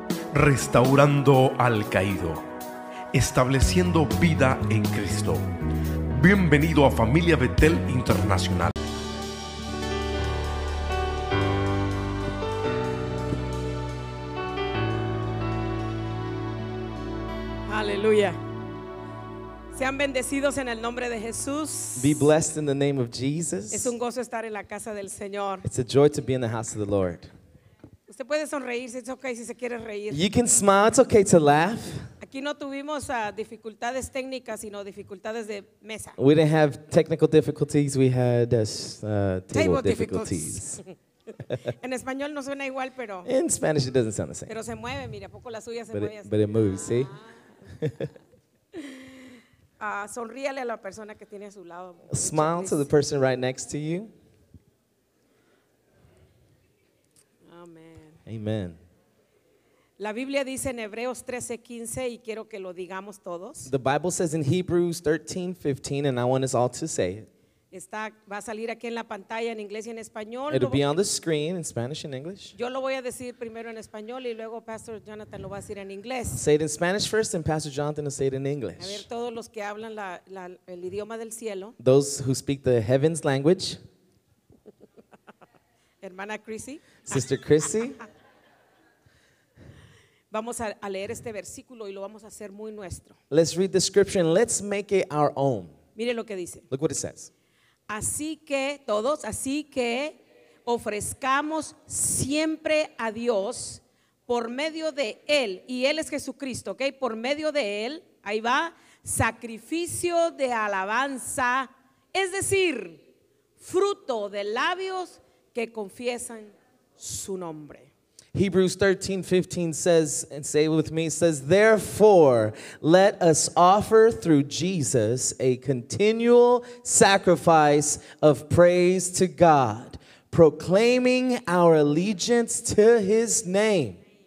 restaurando al caído, estableciendo vida en Cristo. Bienvenido a Familia Betel Internacional. Aleluya. Sean bendecidos en el nombre de Jesús. Be blessed in the name of Es Jesus. un gozo estar en la casa del Señor. It's a joy to be in the house of the Lord. Usted puede sonreírse, es ok si se quiere reír. You can smile, it's okay to laugh. Aquí no tuvimos ah, dificultades técnicas, sino dificultades de mesa. We didn't have technical difficulties, we had uh, s- uh, table, difficulties. en español no suena igual, pero, In Spanish, it doesn't sound the same, pero se mueve. Mira, poco la suya se but mueve it, así. but it moves, see? Ah, sonríale a la persona que tiene a su lado. Smile to the person right next to you. Amén. Amen. La Biblia dice en Hebreos 13, 15, y quiero que lo digamos todos. The Bible says in Hebrews 13 15, and I want us all to say it. Está, va a salir aquí en la pantalla en inglés y en español. It'll Lo- be on the screen in Spanish and English. Yo lo voy a decir primero en español y luego Pastor Jonathan lo va a decir en inglés. Say it in Spanish first, and Pastor Jonathan will say it in A ver, English. todos los que hablan la- la- el idioma del cielo, Those who speak the heavens language, hermana Chrissy, Sister Chrissy. vamos a, a leer este versículo y lo vamos a hacer muy nuestro. Let's read the scripture and let's make it our own. Mire lo que dice. Look what it says. Así que todos, así que ofrezcamos siempre a Dios por medio de Él, y Él es Jesucristo, ¿ok? Por medio de Él, ahí va, sacrificio de alabanza, es decir, fruto de labios que confiesan su nombre. Hebrews 13, 15 says, and say it with me, it says, Therefore, let us offer through Jesus a continual sacrifice of praise to God, proclaiming our allegiance to his name.